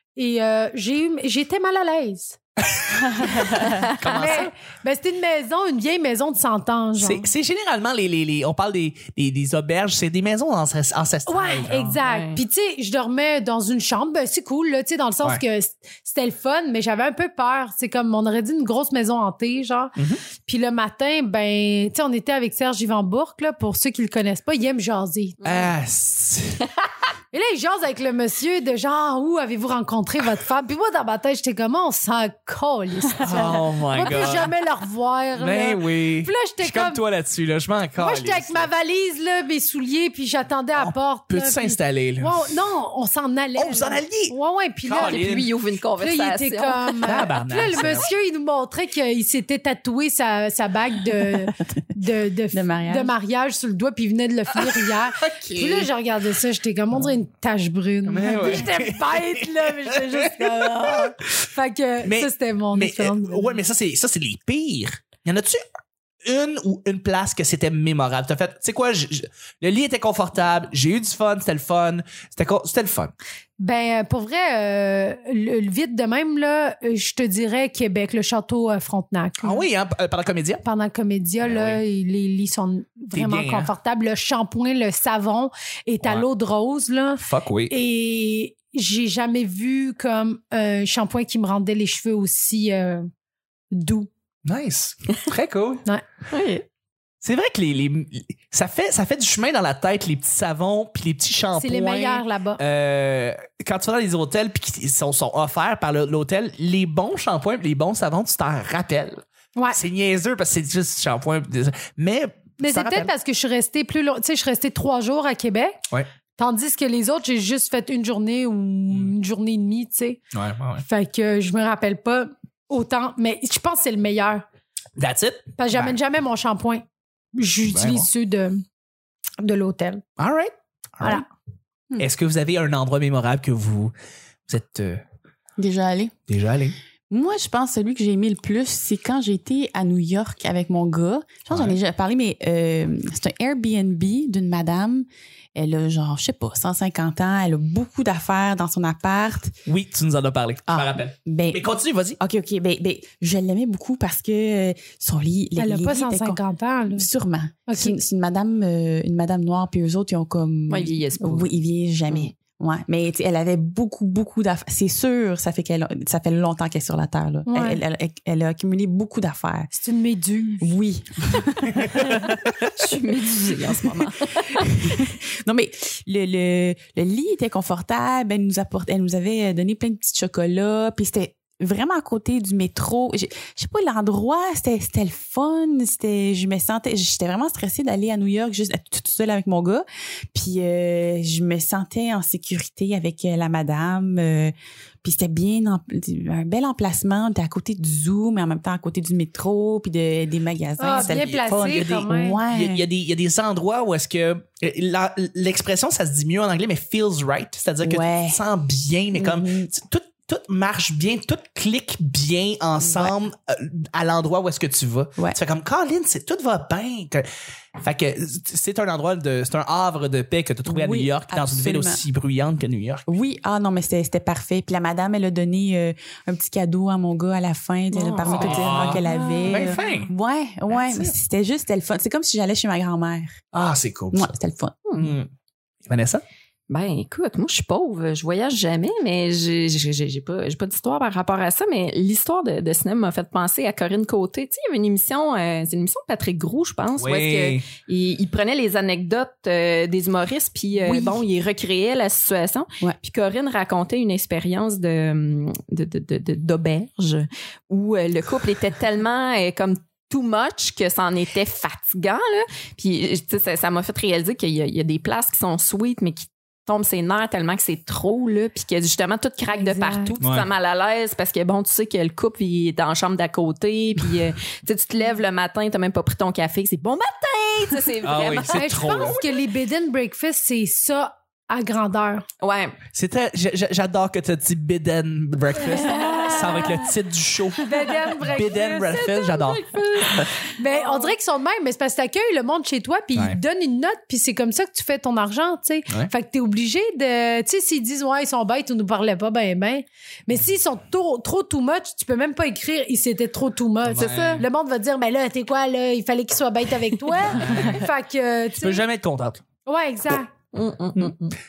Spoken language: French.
et euh, j'ai eu j'étais mal à l'aise Comment ça? Mais- ben, c'était une maison une vieille maison de 100 Ah, ans genre C'est c'est généralement les, les, les- On parle des, des, des auberges, c'est des maisons ancest- Ouais, ancestrales. genre. exact. ouais. Puis tu sais, je dormais dans une chambre, ben, c'est cool là, tu sais dans le sens Ouais. que c- c'était le fun, mais j'avais un peu peur, c'est comme on aurait dit une grosse maison hantée genre. Mhm. Puis le matin, ben tu sais on était avec Serge Yvanbourg là pour ceux qui le connaissent pas, il aime jaser. Ah, c'est- Et là il jase avec le monsieur de genre où avez-vous rencontré votre femme Puis moi dans ma tête, j'étais comme on s'en colle. oh my On peut god. jamais la revoir. Mais là. oui. Puis là, Je j'étais suis comme, comme- toi là-dessus, là. Je m'en Moi, calisse, Oh, j'étais avec là. ma valise, là, mes souliers, puis j'attendais à la porte. là, Peux-tu puis- s'installer, là? Ouais, non, on s'en allait. Oh, vous en là. alliez? Ouais, ouais. Puis là, Caroline. Puis lui, il ouvre une Puis conversation. là, il était comme. Tabarnak, Puis là, le c'est vrai. monsieur, il nous montrait qu'il s'était tatoué sa, sa bague de, de, De mariage. de mariage sur le doigt, puis il venait de le finir hier. Puis là, j'ai regardé ça, j'étais comme, on dirait une tache brune. Mais ouais. Puis J'étais bête, là, mais j'étais juste comme. ah. Fait que Mais- ça, c'était mon Mais, euh, expérience. ouais, mais ça, c'est ça, c'est les pires. Y en a-tu une ou une place que c'était mémorable? T'as fait, tu sais quoi, je- je- le lit était confortable, j'ai eu du fun, c'était le fun, c'était co- c'était le fun. Ben, euh, pour vrai, euh, le, le vide de même, là, euh, je te dirais Québec, le château euh, Frontenac. Ah oui, hein, p- euh, par la comédien? Pendant Comédia, Ben là, et les lits sont T'es vraiment bien, hein? confortables. Le shampoing, le savon est à Ouais. l'eau de rose, là. Fuck oui. Et j'ai jamais vu comme un shampoing qui me rendait les cheveux aussi euh, doux. Nice. Très cool. Oui. C'est vrai que les, les- ça, fait, ça fait du chemin dans la tête, les petits savons puis les petits shampoings. C'est les meilleurs là-bas. Euh, quand tu vas dans les hôtels puis qu'ils sont, sont offerts par le- l'hôtel, les bons shampoings puis les bons savons, tu t'en rappelles. ouais. C'est niaiseux parce que c'est juste shampoing. Mais, tu t'en Mais c'est peut-être rappelles. parce que je suis restée plus long. Tu sais, je suis restée trois jours à Québec. Ouais. Tandis que les autres, j'ai juste fait une journée ou une journée et demie, tu sais. Ouais, Mm. ouais, ouais. Fait que je me rappelle pas autant, mais je pense que c'est le meilleur. That's it. Parce que j'amène Ben. jamais mon shampoing. J'utilise Ben bon. ceux de, de l'hôtel. All right. All Voilà. right. Est-ce que vous avez un endroit mémorable que vous, vous êtes euh, Déjà allé. déjà allé? Moi, je pense que celui que j'ai aimé le plus, c'est quand j'ai été à New York avec mon gars. Je pense que j'en ai déjà parlé, mais euh, c'est un Airbnb d'une madame. Elle a genre, je sais pas, 150 ans. Elle a beaucoup d'affaires dans son appart. Oui, tu nous en as parlé. Je Ah. me rappelle. Ben, Mais continue, vas-y. OK, OK. Ben, ben, je l'aimais beaucoup parce que euh, son lit... les- Elle a les pas lits étaient 150 ans, là. con- Sûrement. Ok. C'est une, c'est une madame, euh, une madame noire, puis eux autres, ils ont comme... Moi, il vieillissent pas. Oui, ils vieillissent jamais. Ouais, mais tu sais, elle avait beaucoup, beaucoup d'affaires. C'est sûr, ça fait qu'elle, ça fait longtemps qu'elle est sur la terre. là. Ouais. Elle, elle- elle- elle a accumulé beaucoup d'affaires. C'est une méduse. Oui. Je suis médusée en ce moment. non, mais le, le, le lit était confortable. Elle nous, apporte, elle nous avait donné plein de petits chocolats. Puis c'était vraiment à côté du métro. J'ai- Je sais pas, l'endroit, c'était c'était le fun. C'était, je me sentais, j'étais vraiment stressée d'aller à New York juste toute seule avec mon gars. Puis euh, je me sentais en sécurité avec euh, la madame. euh, puis c'était bien, en- un bel emplacement. On était à côté du zoo, mais en même temps à côté du métro, puis de- des magasins. Ah, C'était bien le fun, il y a des- placée, quand même. Ouais. Il y a- il y, a des- il y a des endroits où est-ce que euh, la- l'expression, ça se dit mieux en anglais, mais feels right. C'est-à-dire que Ouais. tu te sens bien, mais comme Mhm. tu- tout tout marche bien, tout clique bien ensemble euh, à l'endroit où est-ce que tu vas. Ouais. Tu fais comme Colin, c'est tout va bien. T'as- Fait que c'est un endroit de c'est un havre de paix que tu as trouvé à Oui, New York dans une ville absolument. aussi bruyante que New York. Oui, ah non, mais c'était c'était parfait. Puis la madame, elle a donné euh, un petit cadeau à mon gars à la fin, tu sais, Oh. parmi toutes les Ah. erreurs qu'elle avait. Ben fin. Ouais, ouais, That's mais it. c'était juste, c'était le fun. C'est comme si j'allais chez ma grand-mère. Ah, c'est cool. Ouais, ça. c'était le fun. Hmm. Vanessa Ben écoute, moi je suis pauvre, je voyage jamais, mais j'ai j'ai- j'ai- j'ai pas, j'ai pas d'histoire par rapport à ça, mais l'histoire de, de cinéma m'a fait penser à Corinne Côté. Tu sais, il y avait une émission, euh, c'est une émission de Patrick Groux, je pense, où est-ce que il, il prenait les anecdotes euh, des humoristes, puis euh, Oui. bon, il recréait la situation. Ouais. Puis Corinne racontait une expérience de hum, de- de- de- de- d'auberge où euh, le couple était tellement euh, comme too much que ça en était fatigant. Là. Puis tu sais, ça ça m'a fait réaliser qu'il y, a- il y a des places qui sont sweet, mais qui tombent ses nerfs tellement que c'est trop là puis que justement tout craque de Exact. partout puis Ouais. tu te sens mal à l'aise parce que bon tu sais que le couple il est dans la chambre d'à côté puis euh, tu sais, tu te lèves le matin t'as même pas pris ton café c'est bon matin tu sais, c'est Ah oui, vraiment C'est Ben, je trop, pense là. que les bed and breakfast, c'est ça à grandeur. ouais C'était, j'a- j'a- j'adore que tu as dit bed and breakfast. Ça va être le titre du show. Bed and breakfast. Bed and breakfast, j'adore. Ben, on dirait qu'ils sont de même, mais c'est parce que t'accueilles le monde chez toi, puis Ouais. ils te donnent une note, puis c'est comme ça que tu fais ton argent, tu sais. Ouais. Fait que t'es obligé de... Tu sais, s'ils disent, ouais, ils sont bêtes, ils nous parlaient pas, ben, ben. Mais s'ils sont trop, trop too much, tu peux même pas écrire, ils étaient trop too much. C'est ça. Le monde va te dire, mais là, t'es quoi, là? Il fallait qu'ils soient bêtes avec toi. fait que, euh, tu Tu peux sais... jamais être contente. Ouais, exact. Hum, hum, hum, hum.